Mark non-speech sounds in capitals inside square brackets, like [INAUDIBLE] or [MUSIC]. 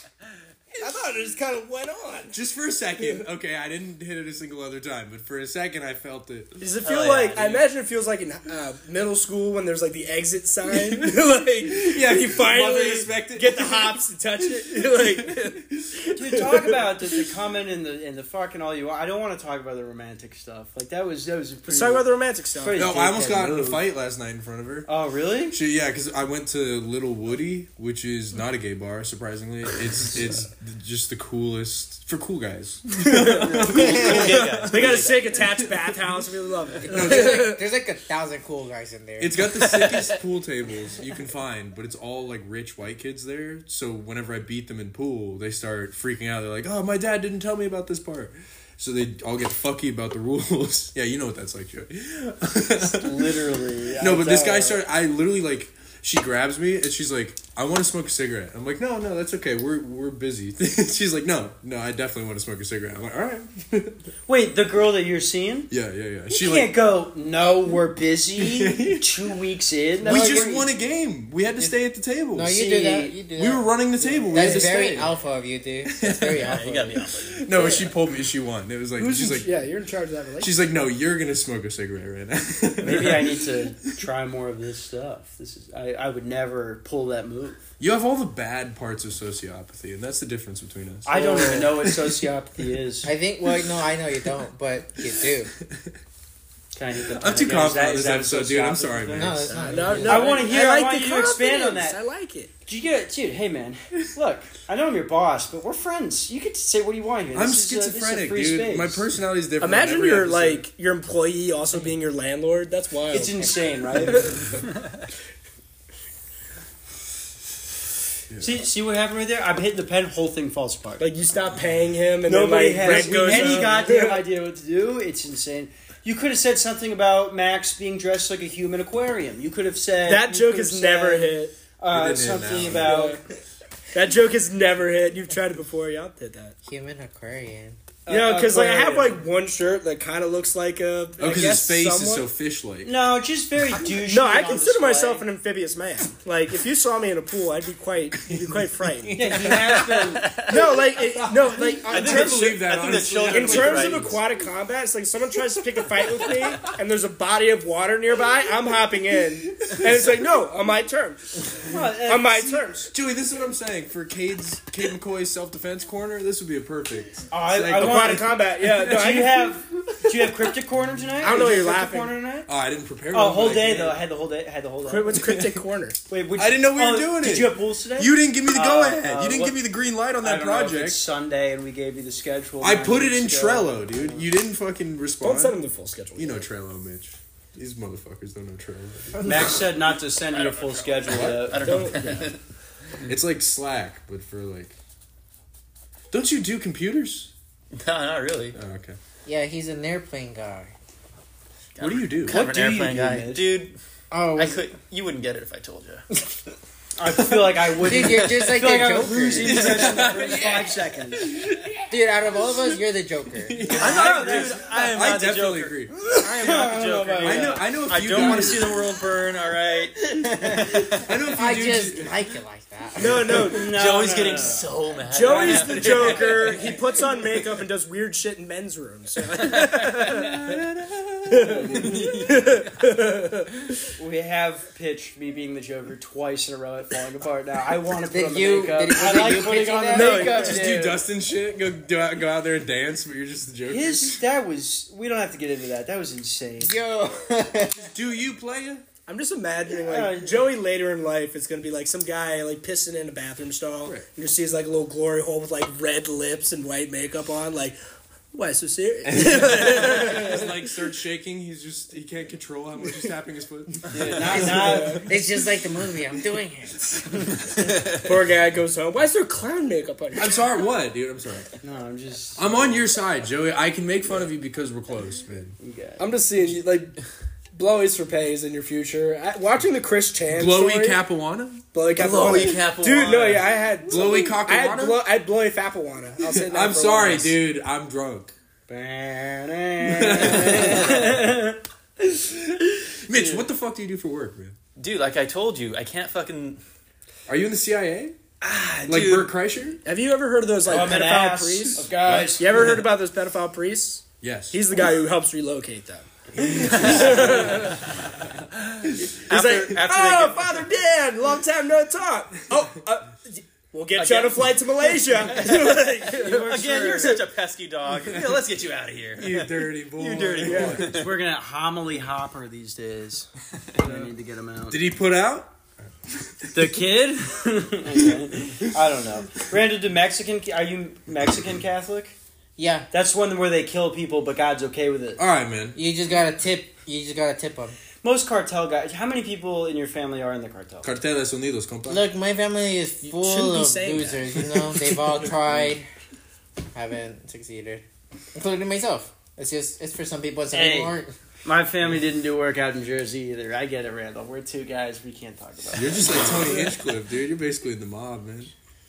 But I thought it just kind of went on. Just for a second. Okay, I didn't hit it a single other time, but for a second I felt it. Does Oh, it feel like? I imagine it feels like in uh, middle school when there's like the [LAUGHS] exit sign. [LAUGHS] like, yeah, you Mother finally respect it. get the hops to touch [LAUGHS] it. like, dude, talk about the, the comment and the and the fucking all you want. I don't want to talk about the romantic stuff. Like that was that was a pretty. let's talk about the romantic [LAUGHS] stuff. pretty No, I almost dickhead got in a move. fight last night in front of her. Oh [LAUGHS] really? She, yeah, because I went to Little Woody, which is not a gay bar. Surprisingly, it's it's just the coolest for cool guys. They got a sick attached bathhouse. Really love [LAUGHS] it. There's like, there's like a thousand cool guys in there. It's got the sickest pool tables you can find, but it's all like rich white kids there. So whenever I beat them in pool, they start freaking out. They're like, "Oh, my dad didn't tell me about this part." So they all get fucky about the rules. [LAUGHS] yeah, you know what that's like, Joey. Literally. No, but this guy started. I literally like. She grabs me and she's like, "I want to smoke a cigarette." I'm like, "No, no, that's okay. We're we're busy." [LAUGHS] she's like, "No, no, I definitely want to smoke a cigarette." I'm like, "All right." Wait, the girl that you're seeing. Yeah, yeah, yeah. She She can't like, go. No, we're [LAUGHS] busy. Two weeks in. we Like, just we're- won a game. We had to stay at the table. no, you See, do that. You do that. we were running the table. We had That's to very stay. alpha of you, dude. That's very alpha. You of gotta you. be honest. No, she pulled me. She won. It was like she's like, yeah, you're in charge of that relationship. she's like, no, you're gonna smoke a cigarette right [LAUGHS] now. [LAUGHS] Maybe I need [LAUGHS] to try more of this stuff. This is I, I would never pull that move. you have all the bad parts of sociopathy, and that's the difference between us. I don't even know what sociopathy [LAUGHS] is. I think. Well, no, I know you don't, but you do. Can I hit the I'm button? too Is confident that- on is this that episode, dude. I'm sociopathy? sorry, man. No, that's not. No, you. no, I wanna hear- I like want the you to expand on confidence. that. I like it. Did you get, dude? Hey, man. Look, I know I'm your boss, but we're friends. You could say what you want here. I'm This is a- this is a schizophrenic, free dude. space. My personality is different. Imagine every your episode. like your employee also being your landlord. That's wild. It's insane, [LAUGHS] right? [LAUGHS] See, see what happened right there? I'm hitting the pen. Whole thing falls apart. like you stop paying him, and Nobody then, like, has rent goes any up. goddamn idea what to do. It's insane. You could have said something about Max being dressed like a human aquarium. You could have said That you [LAUGHS] joke could has have never said, hit. We Uh, didn't hit something that about uh, That joke has never hit. You've tried it before. Y'all did that. Human aquarium. Uh, You know, because like I have aquarium. like one shirt that kind of looks like a. Oh, I because guess his face is somewhat- so fish-like. no, just very douchey. No, I and on consider myself display. an amphibious man. Like if you saw me in a pool, I'd be quite, you'd be quite [LAUGHS] [LAUGHS] frightened. Yeah, he has been. no, like it, no, like I in think terms, they believe that. I think honestly. the children in would be terms frightened. of aquatic combat, it's like someone tries to pick a fight with me, and there's a body of water nearby. I'm hopping in, and it's like no, on my terms, uh, on my terms. Joey, this is what I'm saying. For Cade's Cade McCoy's self-defense corner, this would be a perfect. Oh, I, Like, I Aquatic want. combat, yeah. No, I, Do you have Do you have cryptic corner tonight? I don't know Is you're there laughing. cryptic Corner tonight? Oh, I didn't prepare. Oh, one, whole but I day can. though. I had the whole day. I had the whole day. What's cryptic corner? Wait, which, I didn't know we were oh, doing Did it. you have pools today? You didn't give me the Uh, go ahead. uh, you didn't what- give me the green light on I that don't know if it's project. Sunday, and we gave you the schedule. I nine put it weeks in ago. Trello, dude. You didn't fucking respond. Don't send him the full schedule. you know Trello, Mitch. These motherfuckers don't know Trello. Max said not to send you a full schedule. yet. I don't know. [LAUGHS] It's like Slack, but for like. Don't you do computers? no, not really. Oh, okay. Yeah, he's an airplane guy. What do you do? Kind What of an do you airplane do, guy, Mitch? dude. Oh, I could. You wouldn't get it if I told you. I feel like I wouldn't. dude, you're just I like feel like the I would Joker. lose interest in the first five seconds. Dude, out of all of us, you're the Joker. I'm not, dude. I am I not the definitely Joker. agree. I am not the Joker. [LAUGHS] I know. I know. If I you don't want to guys- see the world burn. All right. I know if you I do. [LAUGHS] just like it like that. No, no, Joey's getting so mad. Joey's the [LAUGHS] Joker. He puts on makeup and does weird shit in men's rooms. We have pitched me being the Joker twice in a row at falling apart. Now I want to put Did on the you- makeup. did- was I it like you putting pitching on the that? makeup. just dude. do dust and shit. Go do out, go out there and dance, but you're just the Joker. His that was. We don't have to get into that. That was insane. Yo. do you play [LAUGHS] it? I'm just imagining Uh, Yeah. like Joey later in life is gonna be like some guy like pissing in a bathroom stall Right. and just sees like a little glory hole with like red lips and white makeup on. Like, why so [LAUGHS] serious? [LAUGHS] His legs start shaking. He's just he can't control how much is tapping his foot. Not, [LAUGHS] not, [LAUGHS] it's just like the movie. I'm doing it. Poor guy goes home. Why is there clown makeup on? Your- I'm sorry. What, dude? I'm sorry. no, I'm just. I'm on your side, Joey. I can make fun of you because we're close, man. I'm just seeing you like. Blowies for pays in your future. I, watching the Chris Chan Blowy story, Capuana. blowy cap, Blowy Capuana. Dude, no, yeah, I had Blowy I had, Capuana. blow, I had blowy fapawana. I'll say that I'm for sorry, once. dude. I'm drunk. Mitch, what the fuck do you do for work, man? dude. Like I told you, I can't fucking. Are you in the CIA? Ah, like dude. Bert Kreischer? Have you ever heard of those like Oh, I'm an pedophile ass priests? of guys. You ever heard about those pedophile priests? Yes. He's the guy who helps relocate them. He's After- like, after they oh, get- Father Dan, long time no talk. Oh, uh, we'll get you on a flight to Malaysia. [LAUGHS] Again, you're such a pesky dog. Yeah, let's get you out of here. [LAUGHS] you dirty boy. You dirty boy. We're gonna homily hopper these days. I need to get him out. Did he put out? The kid? [LAUGHS] I don't know. Randall, do Mexican? Are you Mexican Catholic? Yeah, That's one where they kill people, but God's okay with it. All right, man. you just gotta tip. You just gotta tip him. Most cartel guys. How many people in your family are in the cartel? Carteles Unidos, compa. Look, my family is shouldn't full be of saying that. losers. You know, [LAUGHS] they've all tried, haven't succeeded, including myself. It's just it's for some people. Some Hey. people aren't. My family didn't do work out in Jersey either. I get it, Randall. We're two guys. We can't talk about. it. You're just like Tony Hinchcliffe, dude. You're basically in the mob, man.